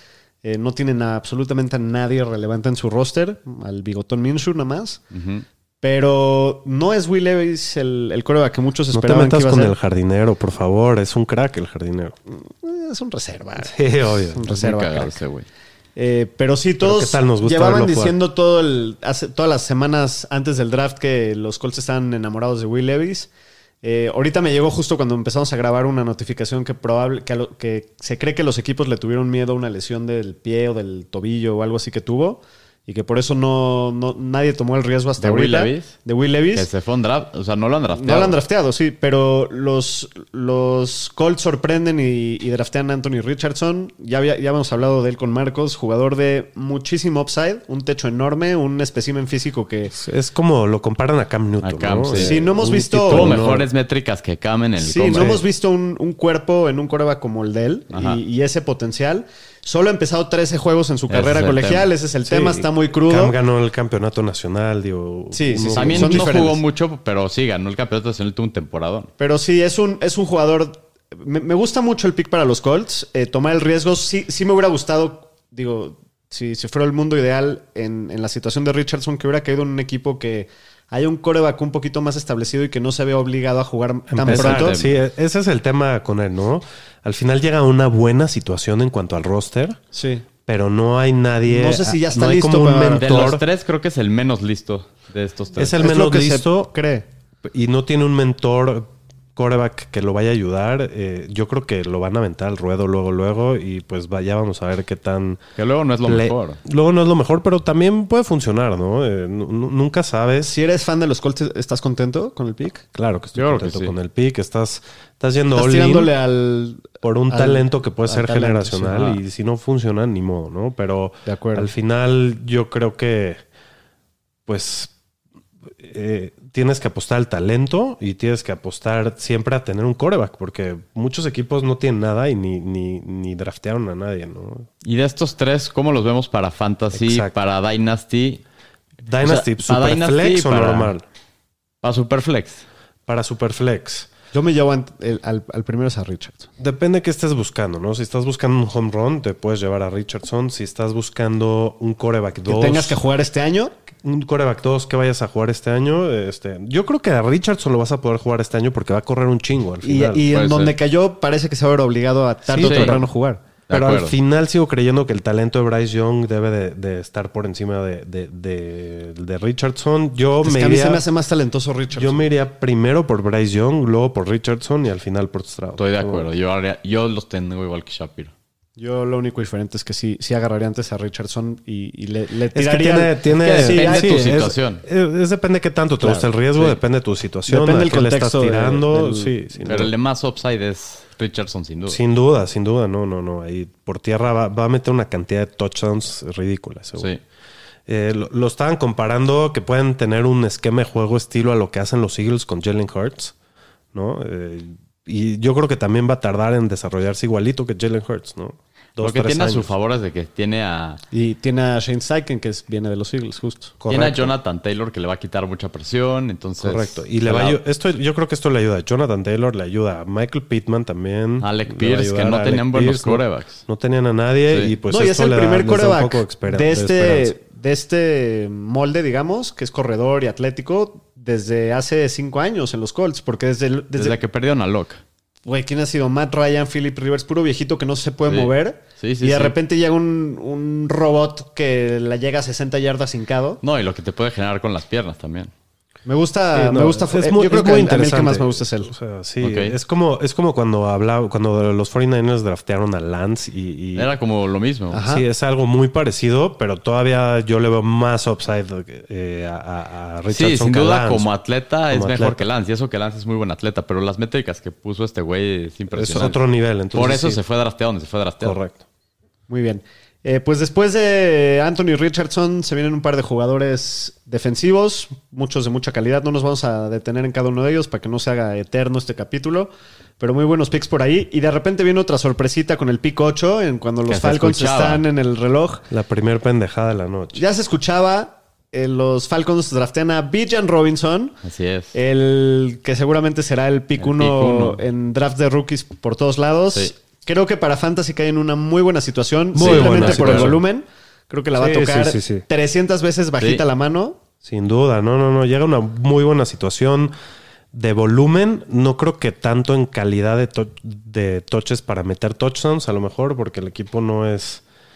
Eh, no tienen a absolutamente a nadie relevante en su roster. Al bigotón Minshew nada más. Ujú. Pero no es Will Levis el, el coreback que muchos No te esperaban que metas iba a con ser. el jardinero, por favor. Es un crack el jardinero. Eh, Es un reserva. Sí, Es un obvio. Es muy reserva. cagado crack. ese güey. Eh, pero sí, Pero todos ¿qué tal nos gusta llevaban verlo jugar? diciendo todo el, hace- todas las semanas antes del draft que los Colts estaban enamorados de Will Levis. Eh, ahorita me llegó justo cuando empezamos a grabar una notificación que probable que, a lo- que se cree que los equipos le tuvieron miedo a una lesión del pie o del tobillo o algo así que tuvo y que por eso no, no- nadie tomó el riesgo hasta ¿De Will ahorita. Levis? De Will Levis. Que se fue un draft. O sea, no lo han drafteado. No lo han drafteado, sí, pero los, los Colts sorprenden y, y draftean a Anthony Richardson. Ya, había- ya habíamos hablado de él con Marcos, jugador de muchísimo upside, un techo enorme, un espécimen físico que... Es- Es como lo comparan a Cam Newton. A Cam, ¿no? sí. Eh, Sí, no hemos un visto- tipo, Tuvo No. mejores métricas que Cam en el Sí, combine. no hemos visto un, un cuerpo en un coreba como el de él Ajá. y, y ese potencial. Solo ha empezado 13 juegos en su Ese carrera es el colegial, tema. ese es el Sí, tema, está muy crudo. Cam ganó el campeonato nacional, digo. Sí, sí, uno- sí. También Son no jugó diferentes. mucho, pero sí ganó el campeonato nacional. Tuvo un temporadón. Pero sí, es un, es un jugador. Me, me gusta mucho el pick para los Colts. eh, tomar el riesgo. Sí, sí me hubiera gustado, digo, si, si fuera el mundo ideal en, en la situación de Richardson, que hubiera caído en un equipo que haya un coreback un poquito más establecido y que no se vea obligado a jugar tan Empezar, pronto. Sí, e- ese es el tema con él, ¿no? Al final llega una buena situación en cuanto al roster, Sí. pero no hay nadie. No sé si ya está hay listo como un para- De los mentor. tres, creo que es el menos listo de estos tres. Es el Es lo menos que se listo. cree. Y no tiene un mentor coreback que lo vaya a ayudar. eh, yo creo que lo van a aventar al ruedo luego, luego. Y pues vaya, vamos a ver qué tan. Que luego no es lo le- mejor. Luego no es lo mejor, pero también puede funcionar, ¿no? Eh, nu- nu- nunca sabes. Si eres fan de los Colts, ¿estás contento con el pick? Claro que estoy Yo creo que contento sí. con el pick. Estás, estás yendo Estás all in tirándole al. por un al- talento que puede al ser talento, generacional sí. y si no funciona, ni modo, ¿no? Pero De acuerdo. al final yo creo que, pues, eh, tienes que apostar al talento y tienes que apostar siempre a tener un coreback, porque muchos equipos no tienen nada y ni, ni, ni draftearon a nadie, ¿no? Y de estos tres, ¿cómo los vemos para Fantasy, Exacto. para Dynasty, Dynasty, O sea, para Superflex Dynasty, o para- normal. para Superflex? Para Superflex. Yo me llevo ant- el- al, al primero es a Richardson. Depende qué estés buscando, ¿no? Si estás buscando un home run, te puedes llevar a Richardson. Si estás buscando un coreback 2, Que tengas que jugar este año. un coreback 2 que vayas a jugar este año, este, yo creo que a Richardson lo vas a poder jugar este año porque va a correr un chingo al Y, final. y en Puede donde ser. cayó, parece que se va a ver obligado a tarde Sí, o sí. temprano jugar. De Pero al acuerdo. final sigo creyendo que el talento de Bryce Young debe de, de estar por encima de, de- de- de Richardson. Yo Es me, que a mí iría, se me hace más talentoso Richardson. yo me iría primero por Bryce Young, luego por Richardson y al final por Stroud. Estoy de acuerdo. Yo, haría- yo los tengo igual que Shapiro. Yo lo único diferente es que sí, sí agarraría antes a Richardson y, y le, le Es que tiraría. tiene, tiene- Es que sí, depende hay- de tu sí, situación. Es, es- depende de qué tanto te gusta el riesgo, depende de tu situación, Depende a del qué le estás contexto de- tirando. del- sí, sin Pero el duda. de más upside es Richardson, sin duda. Sin duda, sin duda, no, no, no. Ahí por tierra va, va a meter una cantidad de touchdowns ridícula, seguro. Sí. Eh, lo, lo estaban comparando que pueden tener un esquema de juego estilo a lo que hacen los Eagles con Jalen Hurts, ¿no? Eh, y yo creo que también va a tardar en desarrollarse igualito que Jalen Hurts, ¿no? Dos, Lo que tres tiene a su años. favor es de que tiene a, Y tiene a Shane Sykin, que es- viene de los Eagles, justo. tiene a Correcto. Jonathan Taylor que le va a quitar mucha presión. Entonces, Correcto. Y le va a ayu- esto, yo creo que esto le ayuda a Jonathan Taylor, le ayuda a Michael Pittman también. Alec le va a Pierce, ayudar que no a tenían buenos ¿no? quarterbacks. No, tenían a nadie Sí. y pues no, y es esto el le da- primer les da un coreback poco de, espera- de, esperanza. este, de este molde, digamos, que es corredor y atlético desde hace cinco años en los Colts. Porque desde, el- Desde, desde, que perdieron a Locke. Güey, ¿quién ha sido? Matt Ryan, Philip Rivers, puro viejito que no se puede Sí. mover. Sí, sí, y de sí. repente llega un, un robot que la llega a 60 yardas hincado. No, y lo que te puede generar con las piernas también. Me gusta, Sí, no, me gusta. es- es eh, muy- yo creo es que muy a mí el que más interesante. me gusta es él. O sea, sí, Ok. es como, es como cuando hablaba, cuando los 49ers draftearon a Lance y, y- Era como lo mismo. Ajá. sí, es algo muy parecido, pero todavía yo le veo más upside eh, a- a, a Richardson. Sí, sin que a duda, Lance. como atleta es Como mejor atleta. que Lance. Y eso que Lance es muy buen atleta, pero las métricas que puso este güey es Es impresionante. otro nivel, entonces. Por eso sí, se fue drafteado donde se fue drafteado. Correcto. Muy bien. Eh, pues después de Anthony Richardson se vienen un par de jugadores defensivos, muchos de mucha calidad. No nos vamos a detener en cada uno de ellos para que no se haga eterno este capítulo, pero muy buenos picks por ahí. Y de repente viene otra sorpresita con el pick 8, en cuando los se Falcons escuchaba. están en el reloj. La primer pendejada de la noche. Ya se escuchaba, eh, los Falcons draftean a Bijan Robinson, Así es. Eh, el que seguramente será el pick El pick 1 uno. en draft de rookies por todos lados. Sí. Creo que para Fantasy cae en una muy buena situación, Muy simplemente buena por el situación. volumen. Creo que la va a Sí, tocar sí, sí, sí. 300 veces bajita Sí. la mano. Sin duda, no, no, no. Llega una muy buena situación de volumen. No creo que tanto en calidad de, to- de toches para meter touchdowns, a lo mejor, porque el equipo no es.